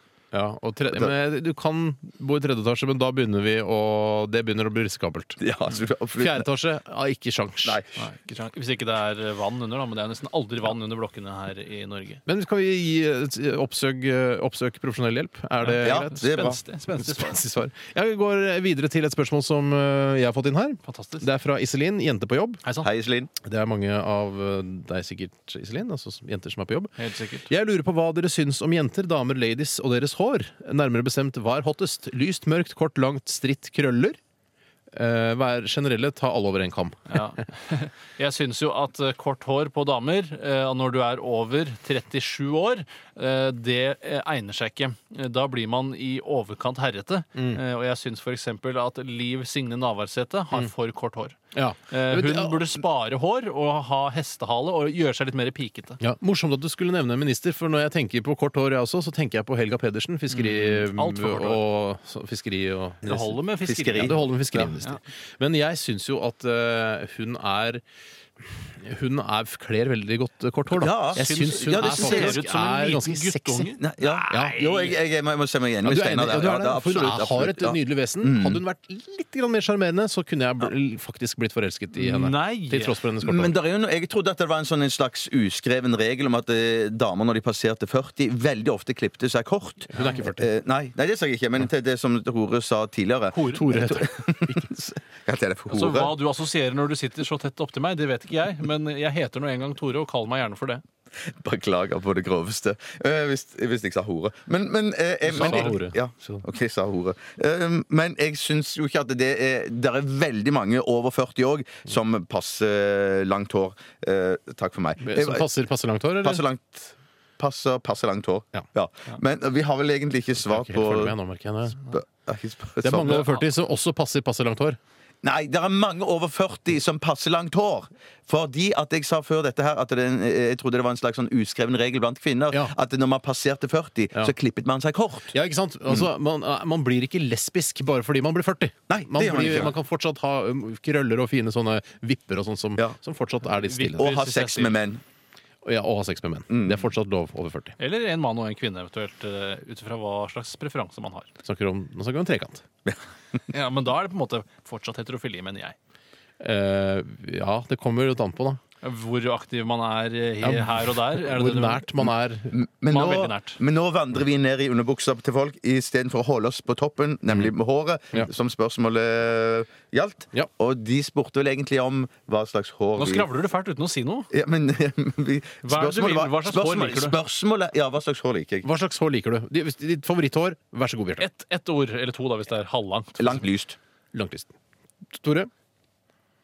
Ja, og tre, men eh, du kan bo i tredje etasje, men da begynner vi å Det begynner å bli risikabelt. Ja, altså, absolutt. Fjerde etasje? Ja, ikke sjans. Nei. Nei, ikke sant. Hvis ikke det er vann under, da. Men det er nesten aldri vann under blokkene her i Norge. Men kan vi gi, eh, oppsøk, eh, oppsøk profesjonell hjelp? Er det Ja, greit? det er bra. Spenstig. spenstig svar. Spenstig svar. Jeg går videre til et spørsmål som eh, jeg har fått inn her. Fantastisk. Det er fra Iselin, jente på jobb. Hei sann. Hei, Iselin. Det er mange av eh, deg sikkert, Iselin, altså som- jenter som er på jobb. Helt sikkert. Jeg lurer på hva dere syns om jenter, damer, ladies og deres hår. Nærmere bestemt hva er hottest? Lyst, mørkt, kort, langt, stritt, krøller? Eh, vær generelle, ta alle over en kam. Ja. Jeg syns jo at eh, kort hår på damer eh, når du er over 37 år, eh, det eh, egner seg ikke. Eh, Da blir man i overkant herrete. Mm. Eh, Og jeg syns f.eks. at Liv Signe Navarsete har for kort Mm. hår. Ja. Eh, Men det- Hun burde spare hår og ha hestehale og gjøre seg litt mer pikete. Ja, Morsomt at du skulle nevne en minister, for når jeg tenker på kort hår, jeg også, så tenker jeg på Helga Pedersen, fiskeri Mm, alt for kort og så- fiskeri og Det holder med Ja, fiskeri. det holder med fiskeriminister. Men jeg syns jo at eh, hun er hun er, kler veldig godt eh, kort hår, da. Ja, jeg syns- syns hun ja, det er, syns jeg faktisk, ut som en er liten ganske sexy. guttunge. Nei, ja. Ja. Jo, jeg, jeg, jeg må- jeg må se meg enig Ja, du er enig, med Steinar der. ja, du er Ja, det. det For hun er- er absolutt, har et absolutt, ja. Mm. nydelig vesen. Hadde hun vært litt grann mer sjarmerende, så kunne jeg bl- faktisk blitt forelsket i henne. Nei. Til tross for hennes korte Men hår. der er jo noe, jeg trodde at det var en, sånn, en slags uskreven regel om at eh, damer når de passerte 40, veldig ofte klipte seg kort. Hun er ikke 40. Eh, nei, nei, det sa jeg ikke, men til det som Hore sa tidligere. Hore? Tore heter hun. Ja, det er det for Altså, Så hva Hore. du assosierer når du sitter så tett opptil meg, det vet ikke jeg. Men jeg heter nå en gang Tore, og kall meg gjerne for det. Beklager på det groveste. Eh, hvis, hvis jeg sa hore. Men, men, eh, jeg- Du sa men- hore. Ja, ok, jeg sa hore. Eh, men jeg syns jo ikke at det er Det er veldig mange over 40 òg som passer langt hår. Eh, takk for meg. Som passer, passer langt hår, eller? Passe langt Passer passe langt hår. Ja. Men vi har vel egentlig ikke svar Jeg er ikke helt på ferdig med, nå, merker jeg. det. Spør- er ikke spør- Det er mange svar på- over 40 som også passer passe langt hår. Nei, det er mange over 40 som passer langt hår. Fordi at jeg sa før dette her at det, er en- jeg trodde det var en slags sånn uskreven regel blant kvinner Ja. at når man passerte 40, Ja. så klippet man seg kort. Ja, ikke sant? Mm. Altså, man, man blir ikke lesbisk bare fordi man blir 40. Nei, det man, gjør man blir, ikke. man kan fortsatt ha um, krøller og fine sånne vipper og sånn som, Ja. som fortsatt er litt stille. Og ha sex med menn. Og, ja, og ha sex med menn. Mm. Det er fortsatt lov over 40. Eller en mann og en kvinne, eventuelt, eh, ut ifra hva slags preferanse man har. Snakker om, nå snakker vi om trekant. Ja, Men da er det på en måte fortsatt heterofili, mener jeg. Eh, ja, det kommer jo litt an på, da. Hvor aktiv man er eh, Ja, her og der. Er det det Hvor du mener? nært man er. Man er Men nå, veldig nært. men nå vandrer vi ned i underbuksa til folk istedenfor å holde oss på toppen, nemlig med håret, Mm. Ja. som spørsmålet gjaldt. Ja. Og de spurte vel egentlig om hva slags hår Nå vi- skravler du fælt uten å si noe. Ja, men vi, Hva er det du vil? Hva slags hår spørsmålet, liker du? spørsmålet, ja, hva slags hår liker jeg? Hva slags hår liker du? Di- hvis- Ditt favoritthår? Vær så god, Bjarte. Ett ett ord, eller to, da, hvis det er halvlangt. Langt lyst. Langtlysten. Tore?